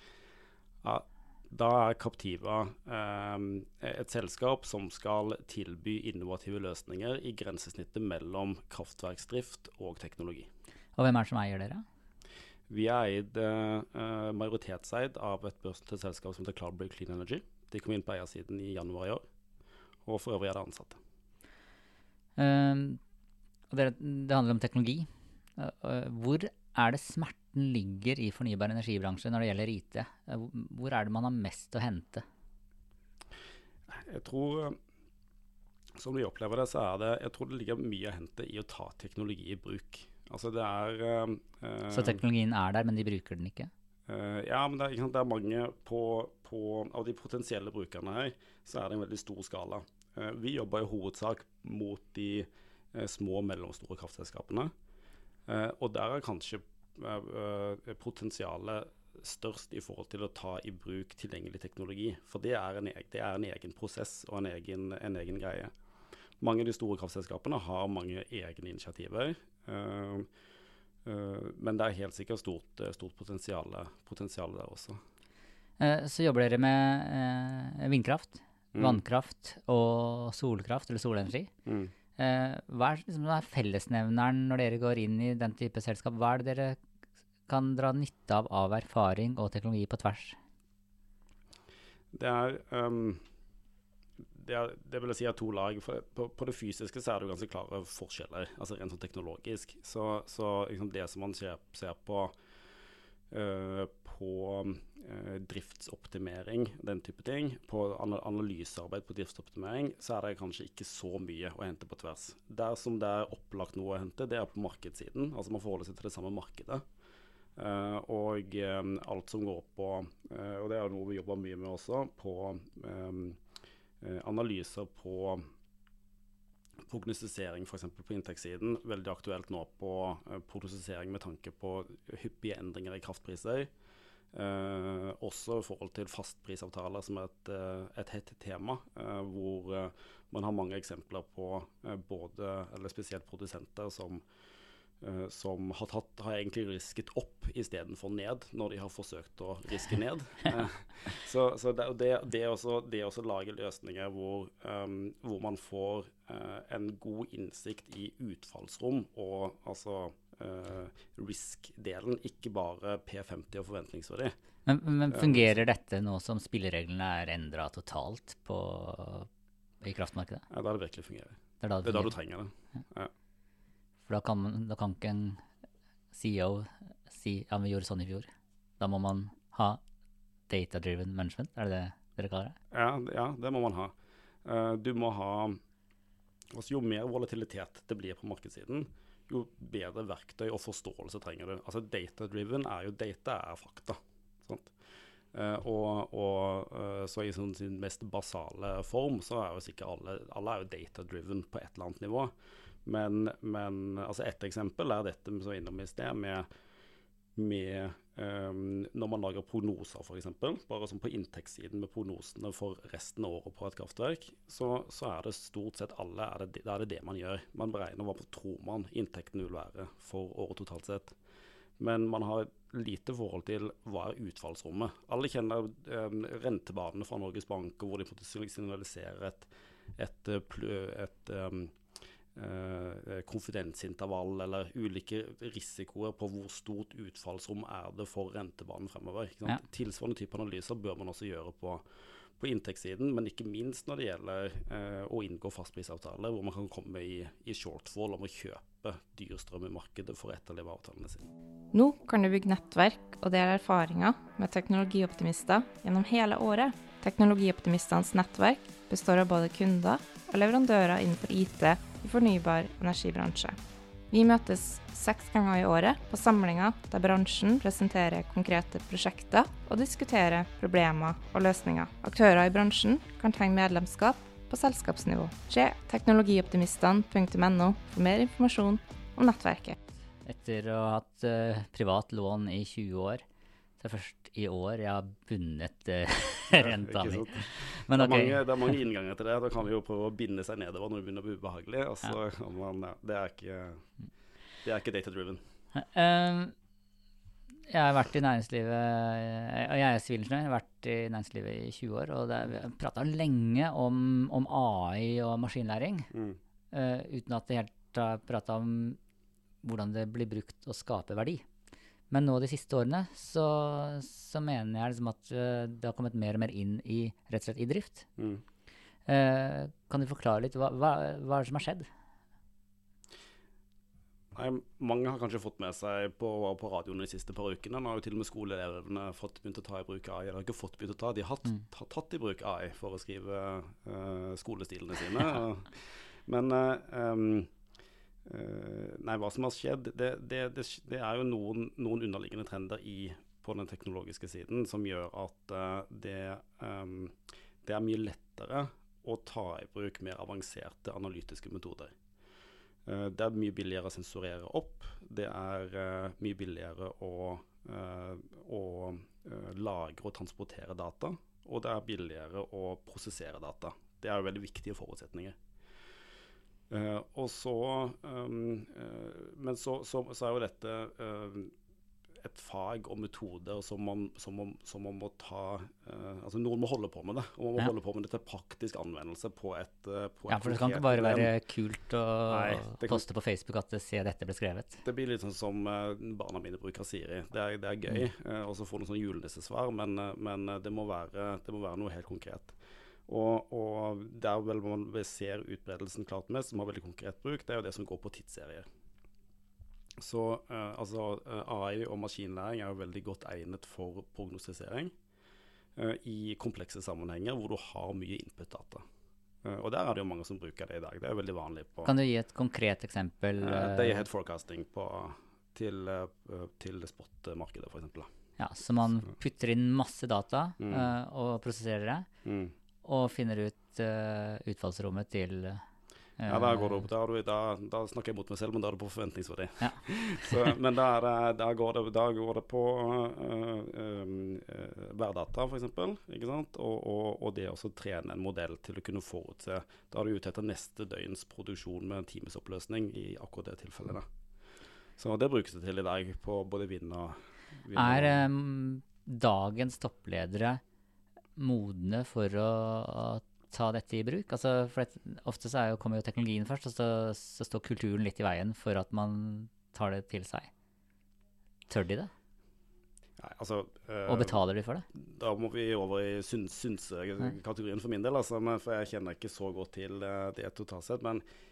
Ja, da er Captiva um, et selskap som skal tilby innovative løsninger i grensesnittet mellom kraftverksdrift og teknologi. Og hvem er det som eier dere? Vi er eid, uh, majoritetseid av et børsnotert selskap som heter Cloudbreak Clean Energy. De kom inn på eiersiden i januar i år og for øvrig er det ansatte. Uh, det, det, handler om teknologi. Uh, hvor er det smerten ligger i fornybar energibransje når det gjelder IT? Uh, hvor er det man har mest å hente? jeg tror eh, Som vi opplever det, så er det Jeg tror det ligger mye å hente i å ta teknologi i bruk. Altså det er uh, Så teknologien er der, men de bruker den ikke? Uh, ja, men det er, det er mange på, på Av de potensielle brukerne her, så er det en veldig stor skala. Eh, vi jobber i hovedsak mot de eh, små og mellomstore kraftselskapene. Eh, og der er kanskje potensialet størst i forhold til å ta i bruk tilgjengelig teknologi. For det er en, eg- det er en egen prosess og en egen, en egen greie. Mange av de store kraftselskapene har mange egne initiativer. men det er helt sikkert stort, stort potensial, der også. Så jobber dere med vindkraft, Mm. vannkraft og solkraft, eller solenergi. Mm. Eh, Hva er liksom, fellesnevneren når dere går inn i den type selskap? Hva er det dere kan dra nytte av av erfaring og teknologi på tvers? Det er, um, det er Det vil jeg si er to lag. På, på det fysiske så er det jo ganske klare forskjeller, altså rent sånn teknologisk. Så, så liksom det som man ser, ser på på eh, driftsoptimering, den type ting, på ana- analysearbeid på driftsoptimering, så er det kanskje ikke så mye å hente på tvers. Der som det er opplagt noe å hente, det er på markedssiden. Altså man forholder seg til det samme markedet. Eh, og eh, alt som går på, eh, og det er noe vi jobber mye med også, på eh, eh, analyser på prognostisering f.eks. på inntektssiden. Veldig aktuelt nå på eh, prognostisering med tanke på hyppige endringer i kraftpriser. Eh, også i forhold til fastprisavtaler, som er et, eh, et hett tema. eh, hvor eh, man har mange eksempler på både, eller spesielt produsenter som som har, tatt, har egentlig risket opp istedenfor ned, når de har forsøkt å riske ned. Eh, så så det, det, det, også, det også lage løsninger hvor, um, hvor man får uh, en god innsikt i utfallsrom og altså uh, risk-delen, ikke bare P50 og forventningsverdi. Men, men fungerer dette nå som spillereglene er endra totalt på, i kraftmarkedet? Ja, da det virkelig fungerer. Det er da Det det er da du trenger det. For da kan, da kan ikke en CEO si ja, vi gjorde sånn i fjor. Da må man ha data-driven management, er det det dere kaller det? Ja, ja, det må man ha. Uh, du må ha altså Jo mer volatilitet det blir på markedssiden, jo bedre verktøy og forståelse trenger du. Altså Data-driven er jo data er fakta. Eh, og, og uh, så i sin mest basale form så er jo sikkert alle, alle data-driven på et eller annet nivå. Men, men altså et eksempel er dette som var innom i sted, med, med um, når man lager prognoser f.eks. Bare sånn på inntektssiden med prognosene for resten av året på et kraftverk, så, så er det stort sett alle er det, er det det man gjør. Man beregner hva tror man inntekten vil være for året totalt sett. Men man har lite forhold til hva er utfallsrommet. Alle kjenner um, rentebanene fra Norges Bank, hvor de signaliserer et, et, et, et um, eh, konfidensintervall eller ulike risikoer på hvor stort utfallsrom er det for rentebanen fremover. Ikke sant? Tilsvarende type analyser bør man også gjøre på, på inntektssiden, men ikke minst når det gjelder eh, å inngå fastprisavtaler, hvor man kan komme i, i shortfall om å kjøpe dyr strøm i markedet for å etterleve avtalene sine. Nå kan du bygge nettverk og dele erfaringer med teknologioptimister gjennom hele året. Teknologioptimistenes nettverk består av både kunder og leverandører innenfor IT i fornybar energibransje. Vi møtes seks ganger i året på samlinger der bransjen presenterer konkrete prosjekter og diskuterer problemer og løsninger. Aktører i bransjen kan tegne medlemskap på selskapsnivå. Se teknologioptimistene.no for mer informasjon om nettverket. Etter å ha hatt eh, privat lån i 20 år, så er først i år jeg har bundet uh, renta Ikke mi. Men det, er okay. mange, det er mange innganger til det. Da kan vi jo prøve å binde seg nedover når det begynner å bli ubehagelig. Og så kan man, ja, det er ikke, det er ikke data-driven. Eh, jeg har vært i næringslivet, eh, og jeg er sivilingeniør, jeg har vært i næringslivet i 20 år, og det vi prata lenge om, om AI og maskinlæring, Mm. Uh, uten at det helt har prata om hvordan det blir brukt å skape verdi. Men nå de siste årene så, så mener jeg liksom at eh, det har kommet mer og mer inn i rett og slett i drift. Mm. Eh, kan du forklare litt hva, hva, hva er det som har skjedd? Nei, Mange har kanskje fått med seg på, på radioen de siste par ukene. Nå har jo til og med skoleelevene fått begynt å ta i bruk AI. Har ikke fått begynt å ta, de har tatt, mm. tatt i bruk AI for å skrive uh, skolestilene sine. Men um, uh, Nei, hva som har skjedd, det, det, det, det er jo noen, noen, underliggende trender i, på den teknologiske siden som gjør at uh, det, um, det er mye lettere å ta i bruk mer avanserte analytiske metoder. Uh, det er mye billigere å sensurere opp. Det er uh, mye billigere å, uh, å lagre og transportere data. Og det er billigere å prosessere data. Det er jo veldig viktige forutsetninger. Og så, um, men så, så, så, er jo dette et fag og metoder som man, som man, som man må ta uh, Altså noen må holde på med det. Og man må ja. holde på med det til praktisk anvendelse på et, uh, på Ja, for det kan ikke bare være kult å Nei, poste på Facebook at se dette ble skrevet. Det blir litt sånn som uh, barna mine bruker Siri. Det er, det er gøy. Mm. og så få noen sånn julenissesvar, men, men det, må være, det, må være, noe helt konkret. Og, og der vel man ser utbredelsen klart mest, som har veldig konkret bruk, det er jo det som går på tidsserier. Så uh, altså, uh, eh, AI og maskinlæring er jo veldig godt egnet for prognostisering uh, i komplekse sammenhenger hvor du har mye input-data. og der er det jo mange som bruker det i dag. Det er veldig vanlig. På, kan du gi et konkret eksempel? det er head forecasting på, til, til spot-markedet, f.eks. Ja, så man putter inn masse data mm. og prosesserer det, mm. Og finner ut utfallsrommet til ja, da går det opp. Da, da, da, snakker jeg mot meg selv, men da er det på forventningsverdi. Ja. Så, men da, da, går det, da går det på uh, uh, værdata, f.eks. Og, og, og det å trene en modell til å kunne forutse Da er du ute etter neste døgns produksjon med en times oppløsning i akkurat det tilfellet. Så det brukes det til i dag på både vind og vind Er um, dagens toppledere modne for å ta dette i bruk? Altså, for det, ofte så jo, kommer jo teknologien først, og så, så, står kulturen litt i veien for at man tar det til seg. Tør de det? Nei, altså, øh, og betaler de for det? Da må vi over i synse-kategorien for min del. Altså, men, for jeg kjenner ikke så godt til uh, det totalt sett. Men